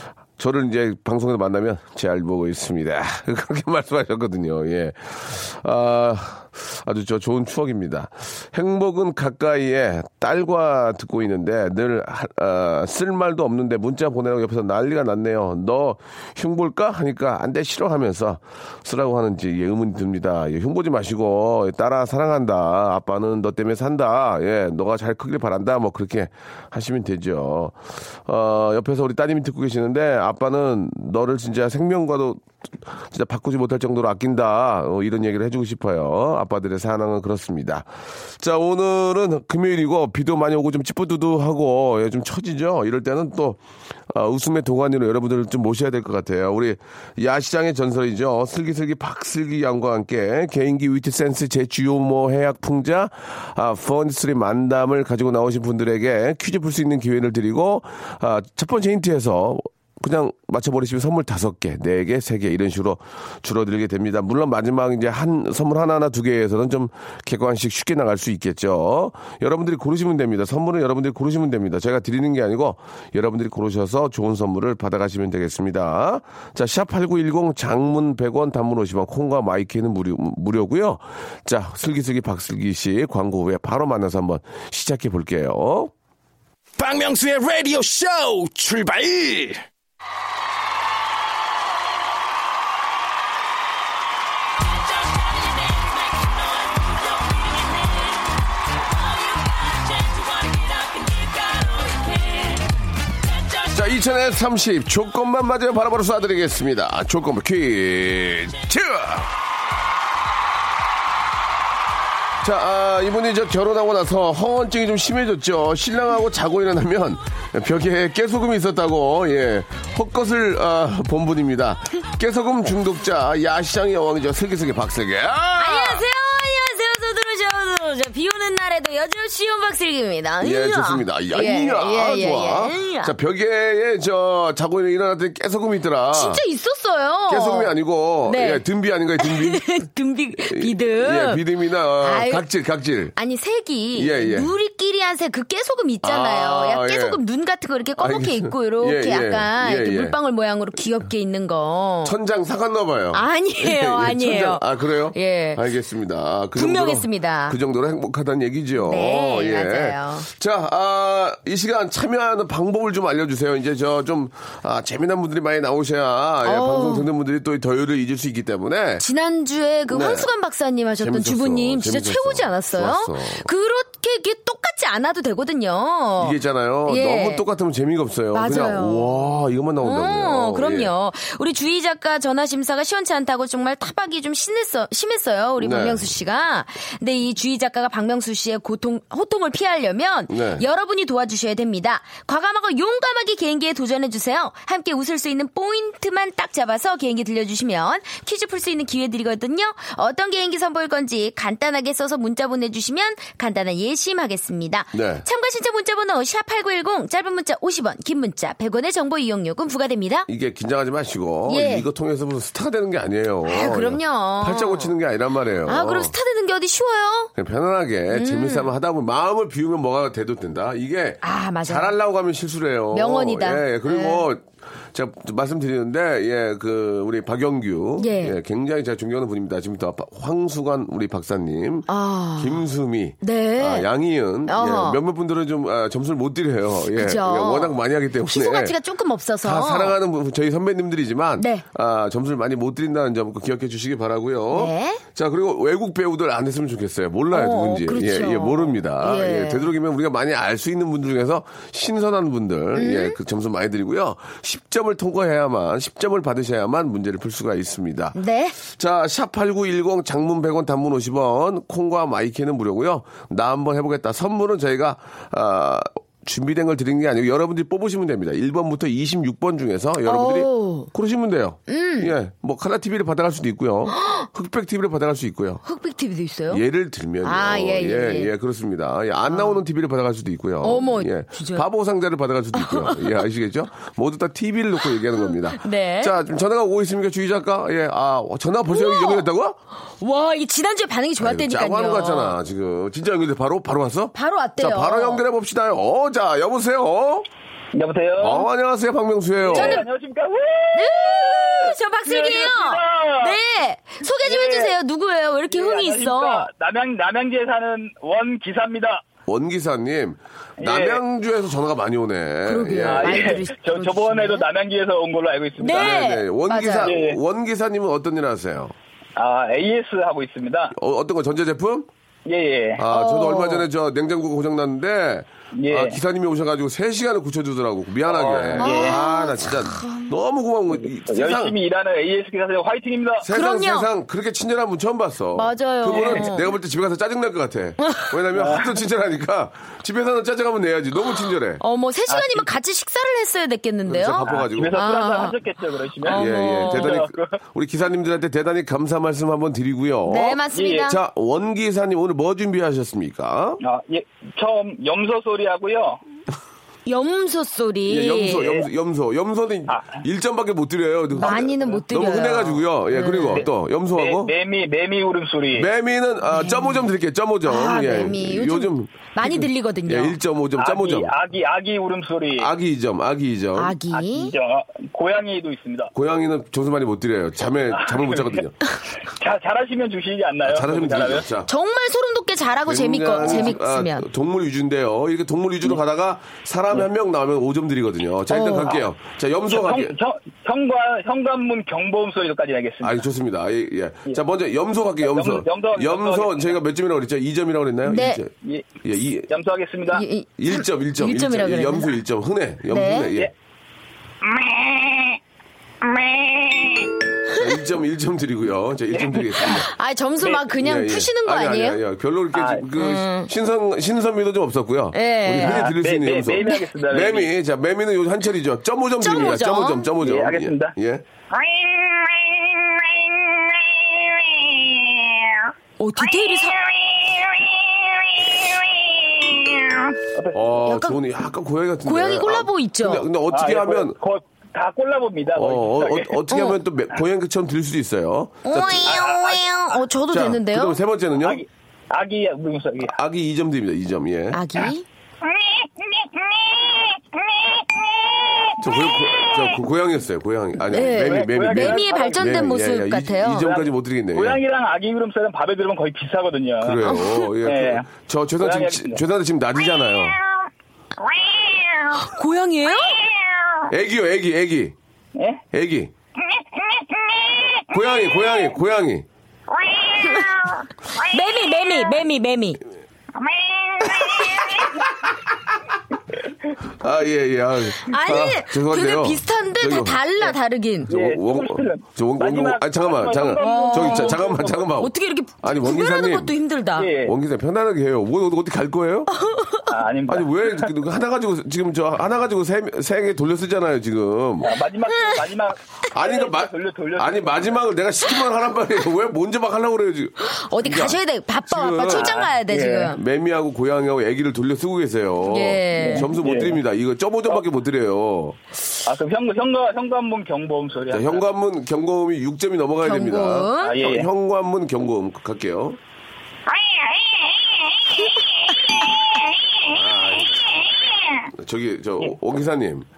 저를 이제 방송에서 만나면 잘 보고 있습니다. 그렇게 말씀하셨거든요. 예. 아, 아주 저 좋은 추억입니다. 행복은 가까이에 딸과 듣고 있는데 늘, 하- 아, 쓸 말도 없는데 문자 보내라고 옆에서 난리가 났네요. 너 흉볼까? 하니까 안 돼, 싫어 하면서 쓰라고 하는지 예, 의문이 듭니다. 예, 흉보지 마시고, 예, 딸아, 사랑한다. 아빠는 너 때문에 산다. 예, 너가 잘 크길 바란다. 뭐 그렇게 하시면 되죠. 어, 옆에서 우리 따님이 듣고 계시는데 아빠는 너를 진짜 생명과도 진짜 바꾸지 못할 정도로 아낀다. 어, 이런 얘기를 해주고 싶어요. 아빠들의 사랑은 그렇습니다. 자, 오늘은 금요일이고 비도 많이 오고 좀 찌뿌두두하고 예, 좀 처지죠. 이럴 때는 또 아, 웃음의 동안으로 여러분들을 좀 모셔야 될 것 같아요. 우리 야시장의 전설이죠. 슬기슬기 박슬기 양과 함께 개인기 위트 센스 제주요모 뭐 해약 풍자 아, 펀스리 만담을 가지고 나오신 분들에게 퀴즈 풀 수 있는 기회를 드리고 아, 첫 번째 힌트에서 그냥 맞춰버리시면 선물 다섯 개, 네 개, 세 개 이런 식으로 줄어들게 됩니다. 물론 마지막 이제 한 선물 하나나 두 개에서는 좀 객관식 쉽게 나갈 수 있겠죠. 여러분들이 고르시면 됩니다. 선물은 여러분들이 고르시면 됩니다. 제가 드리는 게 아니고 여러분들이 고르셔서 좋은 선물을 받아가시면 되겠습니다. 자, 샵8910 장문 100원 단문 50원 콩과 마이키는 무료, 무료고요. 자, 슬기슬기 박슬기 씨 광고 후에 바로 만나서 한번 시작해 볼게요. 박명수의 라디오 쇼 출발! 자, 2000에 30 조건만 맞으면 바로바로 쏴드리겠습니다. 조건부 퀴즈! 자, 아, 이분이 저 결혼하고 나서 허언증이 좀 심해졌죠. 신랑하고 자고 일어나면 벽에 깨소금이 있었다고, 예, 헛것을 아, 본 분입니다. 깨소금 중독자, 야시장의 여왕이죠. 슬기슬기 박슬기. 아! 안녕하세요. 안녕하세요. 서두르죠. 서두르죠. 비 오는 날에도 여전 쉬운 박슬기입니다. 예, 으아. 좋습니다. 야, 예, 이야, 예, 예, 좋아. 예, 예. 자, 벽에 저 자고 일어났더니 깨소금이 있더라. 진짜 있었어요. 깨소금이 아. 아니고 네. 예, 든비 아닌가요 든비 듬비, 비듬. 예 비듬이나 어, 아유. 각질 각질 아니 색이 예, 예. 누리끼리 한 색 그 깨소금 아, 있잖아요. 약 깨소금 예. 눈 같은 거 이렇게 알겠어요. 검게 있고 이렇게 예, 예. 약간 예, 이렇게 예. 물방울 모양으로 귀엽게 있는 거. 천장 사갔나 봐요 예, 아니에요, 아니에요. 천장. 아 그래요 예. 알겠습니다 아, 그 분명했습니다. 정도로, 그 정도로 행복하다는 얘기죠 네, 예. 맞아요. 자, 아, 이 시간 참여하는 방법을 좀 알려주세요. 이제 저 좀 아, 재미난 분들이 많이 나오셔야 예, 어우. 방송 듣는 분들이 또 이 더위를 잊을 수 있기 때문에 지난주에 그 네. 황수관 박사님 하셨던 재밌었어. 주부님 진짜 재밌었어. 최고지 않았어요? 좋았어. 그렇게 이게 똑같지 않아도 되거든요. 이게 있잖아요. 예. 너무 똑같으면 재미가 없어요. 맞아요. 그냥 와 이것만 나온다고요. 어, 예. 그럼요. 우리 주희 작가 전화 심사가 시원치 않다고 정말 타박이 좀 심했어, 심했어요. 우리 네. 박명수 씨가. 근데 이 주희 작가가 박명수 씨의 고통, 호통을 피하려면 네. 여러분이 도와주셔야 됩니다. 과감하고 용감하게 개인기에 도전해주세요. 함께 웃을 수 있는 포인트만 딱 잡아서 개인기 들려주시면 퀴즈 풀 수 있는 기회 드리거든요. 어떤 개인기 선보일 건지 간단하게 써서 문자 보내주시면 간단한 예심하겠습니다. 네. 참가 신청 문자 번호 샵8910 짧은 문자 50원 긴 문자 100원의 정보 이용료금 부과됩니다. 이게 긴장하지 마시고 예. 이거 통해서 무슨 스타가 되는 게 아니에요. 아유, 그럼요. 팔자 고치는 게 아니란 말이에요. 아 그럼 스타 음. 되는 게 어디 쉬워요? 그냥 편안하게 재밌으면 하다 보면 마음을 비우면 뭐가 돼도 된다. 이게 아, 맞아요. 잘하려고 하면 실수를 해요. 명언이다. 예, 예. 그리고 제가 말씀드리는데 예 그 우리 박영규 예. 예, 굉장히 제가 존경하는 분입니다. 지금부터 바- 황수관 우리 박사님, 아. 김수미, 네. 아, 양희은 어허. 예, 몇몇 분들은 좀 아, 점수를 못 드려요. 예, 그죠. 예, 워낙 많이 하기 때문에 희소 가치가 조금 없어서. 다 사랑하는 분, 저희 선배님들이지만 네. 아, 점수를 많이 못 드린다는 점 꼭 기억해 주시기 바라고요. 네. 자 그리고 외국 배우들 안 했으면 좋겠어요. 몰라요 어, 누군지. 그렇죠. 예, 예, 모릅니다. 예. 예, 되도록이면 우리가 많이 알 수 있는 분들 중에서 신선한 분들 음? 예, 그 점수 많이 드리고요. 10점을 통과해야만 10점을 받으셔야만 문제를 풀 수가 있습니다. 네. 자, 샵8910 장문 100원 단문 50원 콩과 마이키는 무료고요. 나 한번 해보겠다. 선물은 저희가 아, 준비된 걸 드리는 게 아니고 여러분들이 뽑으시면 됩니다. 1번부터 26번 중에서 여러분들이 오. 고르시면 돼요. 예. 뭐 카라 TV를 받아갈 수도 있고요. 흑백 TV를 받아갈 수 있고요. 흑백 TV도 있어요? 예를 들면 아, 요 예, 예, 예. 그렇습니다. 예, 안 나오는 TV를 받아갈 수도 있고요. 어머, 예. 진짜. 바보 상자를 받아갈 수도 있고요. 예, 아시겠죠? 모두 다 TV를 놓고 얘기하는 겁니다. 네. 자, 지금 전화가 오고 있습니까, 주희 작가? 예, 아, 전화 벌써 연결됐다고? 와, 이 지난주에 반응이 좋았다니까요. 짜고 하는 거 같잖아, 지금. 진짜 연결돼. 바로, 바로 왔어? 바로 왔대요. 자, 바로 연결해 봅시다. 어, 자, 여보세요? 여보세요. 어, 안녕하세요, 박명수예요 네, 안녕하십니까? 우! 으, 네, 저 박슬기예요. 안녕하십니까. 네. 소개 좀 예. 해주세요. 누구예요? 왜 이렇게 네, 흥이 안녕하십니까? 있어? 남양 남양지에 사는 원 기사입니다. 원기사님, 예. 남양주에서 전화가 많이 오네. 네. 그러게요. 예. 아, 많이 예. 들으시- 저 저번에도 들으시네. 남양지에서 온 걸로 알고 있습니다. 네. 네, 네. 원기사, 맞아요. 예, 예. 원기사님은 어떤 일 하세요? 아, AS 하고 있습니다. 어, 어떤 거 전자제품? 예, 예. 아, 저도 어. 얼마 전에 저 냉장고 고장 났는데 예. 아, 기사님이 오셔가지고 3 시간을 고쳐주더라고 미안하게. 어, 예. 아, 나 진짜 너무 고마운 거. 이 세상 열심히 일하는 AS 기사세요. 화이팅입니다. 세상 그럼요. 세상 그렇게 친절한 분 처음 봤어. 맞아요. 그분은 예. 내가 볼 때 집에 가서 짜증 날 것 같아. 왜냐면 하도 친절하니까 집에서는 짜증하면 내야지. 너무 친절해. 어머, 세 아, 시간이면 같이 식사를 했어야 됐겠는데요? 진짜 바빠가지고. 집에서 술 한잔 아. 하셨겠죠, 그러시면. 예, 예. 어머. 대단히 그래갖고. 우리 기사님들한테 대단히 감사 말씀 한번 드리고요. 네, 맞습니다. 예. 자, 원 기사님 오늘 뭐 준비하셨습니까? 아, 예. 처음 염소 소리하고요. 염소 소리. 예, 염소, 염소, 염소. 염소는 아. 1점밖에 못 드려요. 많이는 못 드려요. 네. 너무 흔해가지고요. 예, 그리고 네. 또 매, 염소하고. 매미 매미 울음소리. 뭐? 매미는 아, 점 5점 드릴게요. 점 5점. 아, 예. 매미. 요즘, 많이 들리거든요. 예, 1.5점, 점 5점. 아기 아기 아기 울음소리. 아기 2점, 아기 2점. 아기. 아기죠. 고양이도 있습니다. 고양이는 점수 많이 못 드려요. 잠에 잠을 못 자거든요. 자, 잘하시면 주시지 않나요? 아, 네. 잘하시면 잘하면? 드려요. 자. 정말 소름 돋게 예, 잘하고 재밌고, 굉장히, 재밌으면. 네. 아, 동물 위주인데요. 이게 동물 위주로 가다가 네. 사람이 한 명 나오면 5점 드리거든요. 자, 일단 어. 갈게요. 자, 염소 갈게요. 형, 형, 현관, 현관문 경보음 소리도까지 내겠습니다. 아, 좋습니다. 예, 예. 자, 먼저 염소 갈게요. 염소. 염소, 염소, 염소 하겠습니다. 저희가 몇 점이라고 그랬죠? 2점이라고 그랬나요? 네. 이 점. 예, 예, 이 아, 염소하겠습니다. 이- 이- 1점, 1점, 예, 1점이라고 그랬나? 염소 1점. 흔해. 염소 네. 흔해. 예. 예. 1점, 1점 드리고요. 자, 1점 드리겠습니다. 아, 점수 막 그냥 예, 예. 푸시는 거 아니, 아니, 에요 음. 아니, 아니, 별로 이렇게 아, 그 신선, 신선미도 좀 없었고요. 예. 우리 흔히 아, 들을 수 매- 있는 매- 염소. 매미 하겠습니다, 매미. 매미. 자, 매미는 요 한철이죠. 점 5점 점 드립니다. 점 5점. 5점, 점 5점. 예, 알겠습니다. 예. 예. 오, 디테일이 사... 어, 약간- 좋은, 약간 고양이 같은데. 고양이 콜라보 아, 있죠? 근데, 근데 어떻게 아, 예, 하면. 거- 다 꼴라봅니다. 어, 거의 어, 비슷하게. 어, 떻게 어. 하면 또 매- 고양이처럼 들 수도 있어요. 자, 오에요, 오에요. 어, 저도 자, 되는데요? 그다음 세 번째는요? 아기, 아기 예. 울음소리. 아기 2점 드립니다. 2점. 예. 아기. 저, 고, 고, 저 고, 양이였어요 고양이. 아니, 네. 매미, 매미. 고양이. 매미. 매미의 발전된 예, 모습 예, 예. 이- 같아요. 이 점까지 못 드리겠네요. 예. 고양이랑 아기 울음소리는 밥에 들으면 거의 비슷하거든요. 그래요. 예. 네. 그- 저 죄송 지금 고양이 지- 하겠습니다. 죄송한데 지금 낮이잖아요. 고양이에요? 애기요, 애기, 애기, 예? 애기. 고양이, 고양이, 고양이. 매미, 매미, 매미, 매미. 아, 예, 예. 아, 아니, 아, 되게 죄송한데요. 비슷한데 다 저기, 뭐, 달라, 다르긴. 저 예, 원, 조금씩은. 저 원, 원, 원, 마지막, 아 잠깐만, 마지막 잠깐, 한 번. 저기 자, 잠깐만, 잠깐만. 어떻게 이렇게 아니 원 구별하는 기사님, 것도 힘들다. 예. 원 기사 편안하게 해요. 뭐 어디 어디 갈 거예요? 아, 아닙니다. 아니 왜 그- 하나 가지고 지금 저 하나 가지고 세개 돌려 쓰잖아요 지금. 아, 마지막, 마지막. 아니 그 마, 네, 돌려, 돌려. 아니 마지막을 내가 시키면 하란 말이에요. 왜 먼저 막 하려고 그래요 지금? 어디 그러니까 가셔야 돼. 바빠, 지금- 바빠. 출장 가야 돼, 예. 지금. 매미하고 고양이하고 애기를 돌려 쓰고 계세요. 예. 점수 못 예. 드립니다. 이거 점 5점밖에 못 드려요. 아, 그럼 현, 현관, 현관문 경보음 소리. 자, 할까요? 현관문 경고음이 6점이 넘어가야 됩니다. 경고음. 아, 예, 예. 현관문 경고음 갈게요. 예. 저기 저 원기사님